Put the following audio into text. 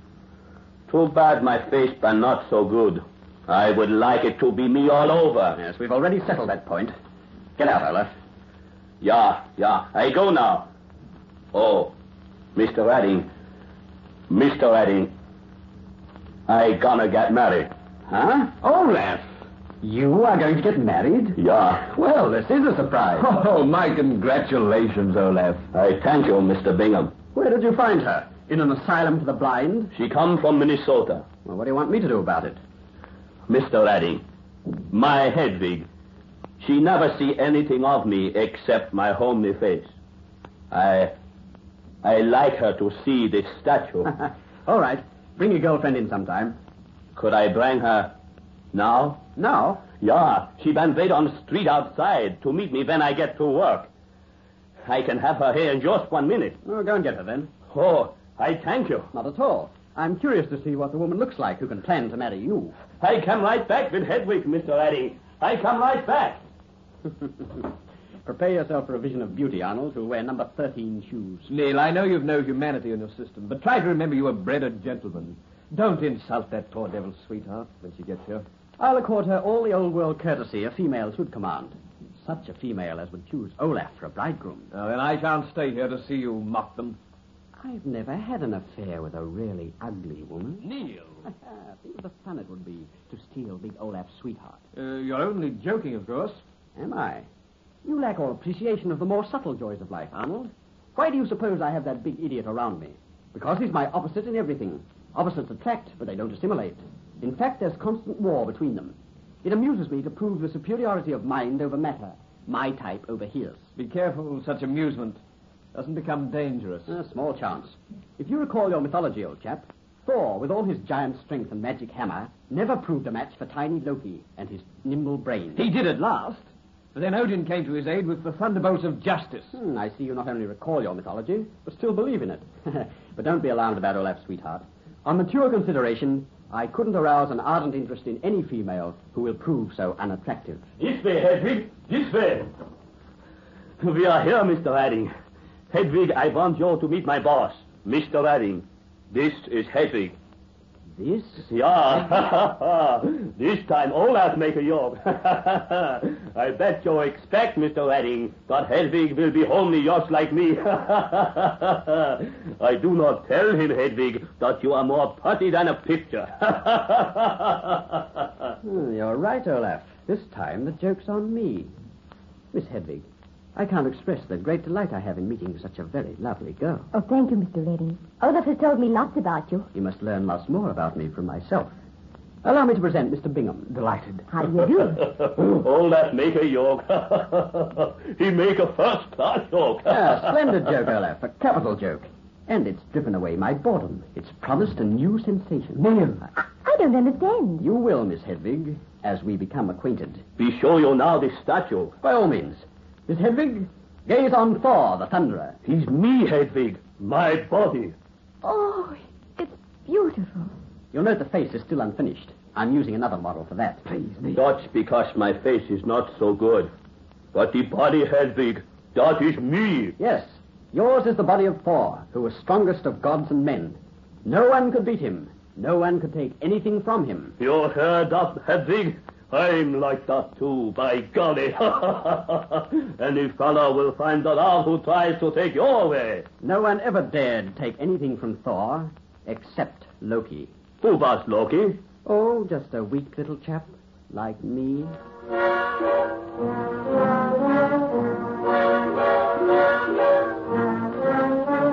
Too bad my face been not so good. I would like it to be me all over. Yes, we've already settled that point. Get out, Olaf. Yeah, yeah, I go now. Oh, Mr. Redding. Mr. Redding. I gonna get married. Huh? Olaf! You are going to get married? Yeah. Well, this is a surprise. Oh, Oh, my congratulations, Olaf. I thank you, Mr. Bingham. Where did you find her? In an asylum for the blind? She come from Minnesota. Well, what do you want me to do about it? Mr. Redding, my Hedwig, she never see anything of me except my homely face. I, I like her to see this statue. All right. Bring your girlfriend in sometime. Could I bring her now? Now? Yeah, she been wait on the street outside to meet me when I get to work. I can have her here in just one minute. Oh, go and get her then. Oh, I thank you. Not at all. I'm curious to see what the woman looks like who can plan to marry you. I come right back with Hedwig, Mr. Redding. I come right back. Prepare yourself for a vision of beauty, Arnold, who'll wear number 13 shoes. Neil, I know you've no humanity in your system, but try to remember you were bred a gentleman. Don't insult that poor devil's sweetheart when she gets here. I'll accord her all the old world courtesy a female should command. Such a female as would choose Olaf for a bridegroom. Now, then, I shan't stay here to see you mock them. I've never had an affair with a really ugly woman. Neil! Think of the fun it would be to steal big Olaf's sweetheart. Uh, you're only joking, of course. Am I? You lack all appreciation of the more subtle joys of life, Arnold. Why do you suppose I have that big idiot around me? Because he's my opposite in everything. Opposites attract, but they don't assimilate. In fact, there's constant war between them. It amuses me to prove the superiority of mind over matter, my type over his. Be careful, such amusement doesn't become dangerous. A small chance. If you recall your mythology, old chap, Thor, with all his giant strength and magic hammer, never proved a match for tiny Loki and his nimble brain. He did at last, but then Odin came to his aid with the thunderbolts of justice. Hmm, I see you not only recall your mythology, but still believe in it. but don't be alarmed about Olaf, sweetheart. On mature consideration, I couldn't arouse an ardent interest in any female who will prove so unattractive. This way, Hedwig. This way. We are here, Mr. Redding. Hedwig, I want you to meet my boss, Mr. Redding. This is Hedwig. This? Yeah. this time Olaf make a joke. I bet you expect, Mr. Redding, but Hedwig will be homely just like me. I do not tell him, Hedwig, that you are more putty than a picture. Hmm, you're right, Olaf. This time the joke's on me. Miss Hedwig, I can't express the great delight I have in meeting such a very lovely girl. Oh, thank you, Mr. Redding. Olaf Oh, has told me lots about you. You must learn lots more about me from myself. Allow me to present Mr. Bingham. Delighted. How do you do? All that make a yoke. he make a first class yoke. A splendid joke, Olaf. A capital joke. And it's driven away my boredom. It's promised a new sensation. Neil! I don't understand. You will, Miss Hedvig, as we become acquainted. we show you now this statue. By all means. Miss Hedvig, gaze on Thor, the Thunderer. He's me, Hedwig. My body. Oh, it's beautiful. You'll note the face is still unfinished. I'm using another model for that. Please, Neil. That's because my face is not so good. But the body, Hedwig, that is me. Yes, yours is the body of Thor, who was strongest of gods and men. No one could beat him. No one could take anything from him. You heard that, Hedwig? I'm like that too, by golly. Any fellow will find that out who tries to take your way. No one ever dared take anything from Thor except Loki. Who was Loki? Oh, just a weak little chap like me.